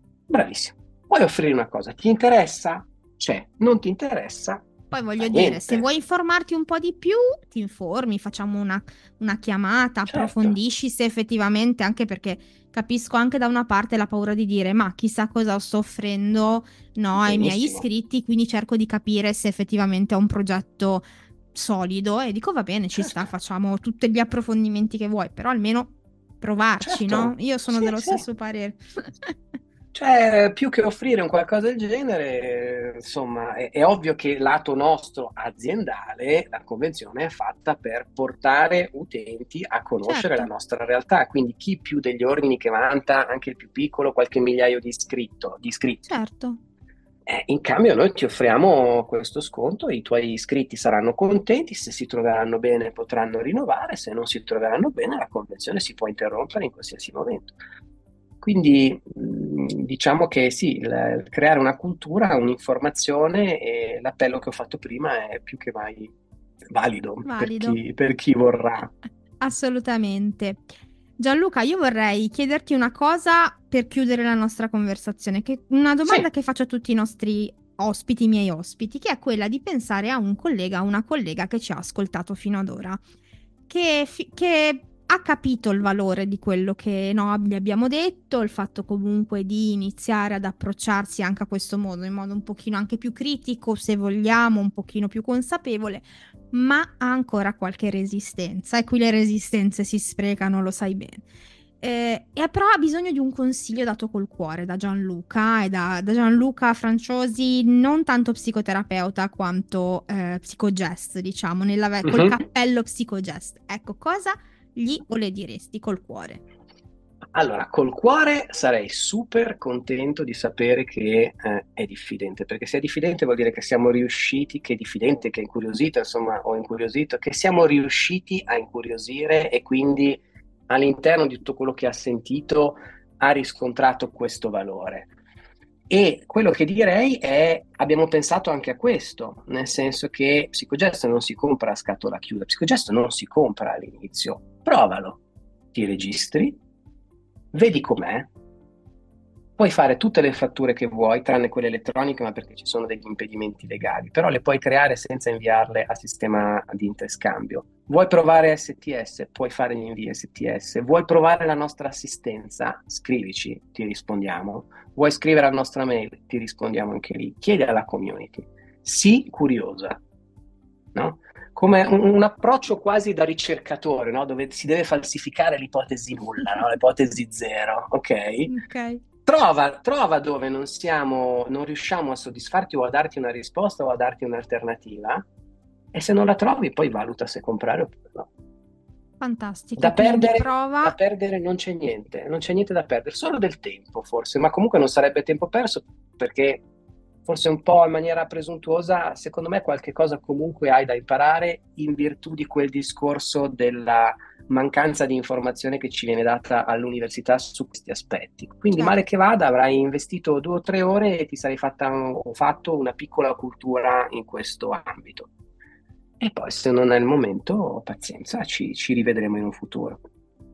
Bravissimo puoi offrire una cosa, ti interessa? C'è, non ti interessa? Poi voglio dire, niente. se vuoi informarti un po' di più, ti informi, facciamo una, una chiamata, certo. approfondisci se effettivamente, anche perché capisco anche da una parte la paura di dire ma chissà cosa sto offrendo no, ai miei iscritti, quindi cerco di capire se effettivamente è un progetto solido e dico va bene, ci certo. sta, facciamo tutti gli approfondimenti che vuoi, però almeno provarci, certo. no? Io sono sì, dello sì. stesso parere. Cioè, più che offrire un qualcosa del genere, insomma, è, è, ovvio che lato nostro aziendale, la convenzione è fatta per portare utenti a conoscere certo. la nostra realtà. Quindi chi più degli ordini che vanta, anche il più piccolo, qualche migliaio di, iscritto, di iscritti. Certo. Eh, in cambio noi ti offriamo questo sconto, i tuoi iscritti saranno contenti, se si troveranno bene potranno rinnovare, se non si troveranno bene la convenzione si può interrompere in qualsiasi momento. Quindi diciamo che sì, il, creare una cultura, un'informazione e l'appello che ho fatto prima è più che mai valido, valido. Per, chi, per chi vorrà. Assolutamente. Gianluca, io vorrei chiederti una cosa per chiudere la nostra conversazione, che una domanda sì. che faccio a tutti i nostri ospiti, i miei ospiti, che è quella di pensare a un collega, a una collega che ci ha ascoltato fino ad ora, che, che ha capito il valore di quello che no, gli abbiamo detto, il fatto comunque di iniziare ad approcciarsi anche a questo modo, in modo un pochino anche più critico, se vogliamo, un pochino più consapevole, ma ha ancora qualche resistenza e qui le resistenze si sprecano, lo sai bene. Eh, e però ha bisogno di un consiglio dato col cuore da Gianluca e da, da Gianluca Franciosi, non tanto psicoterapeuta quanto eh, psicogest, diciamo, nella, uh-huh. col mhm. cappello psicogest. Ecco, cosa gli o le diresti col cuore? Allora, col cuore sarei super contento di sapere che eh, è diffidente, perché se è diffidente vuol dire che siamo riusciti, che è diffidente, che è incuriosito, insomma, o incuriosito, che siamo riusciti a incuriosire e quindi all'interno di tutto quello che ha sentito ha riscontrato questo valore. E quello che direi è, abbiamo pensato anche a questo, nel senso che Psicogesto non si compra a scatola chiusa, Psicogesto non si compra all'inizio, provalo, ti registri, vedi com'è, puoi fare tutte le fatture che vuoi, tranne quelle elettroniche, ma perché ci sono degli impedimenti legali, però le puoi creare senza inviarle al sistema di interscambio. Vuoi provare STS? Puoi fare gli invii STS. Vuoi provare la nostra assistenza? Scrivici, ti rispondiamo. Vuoi scrivere alla nostra mail? Ti rispondiamo anche lì. Chiedi alla community. Sii curiosa. No? Come un, un, approccio quasi da ricercatore, no? dove si deve falsificare l'ipotesi nulla, no? l'ipotesi zero. Ok? Ok. Trova, trova, dove non, siamo, non riusciamo a soddisfarti o a darti una risposta o a darti un'alternativa e se non la trovi poi valuta se comprare oppure no. Fantastico. Da perdere, da perdere, non c'è niente, non c'è niente da perdere, solo del tempo forse, ma comunque non sarebbe tempo perso perché forse un po' in maniera presuntuosa, secondo me qualche cosa comunque hai da imparare in virtù di quel discorso della mancanza di informazione che ci viene data all'università su questi aspetti. Quindi certo. male che vada avrai investito due o tre ore e ti sarei fatta, fatto una piccola cultura in questo ambito. E poi se non è il momento, pazienza, ci, ci rivedremo in un futuro.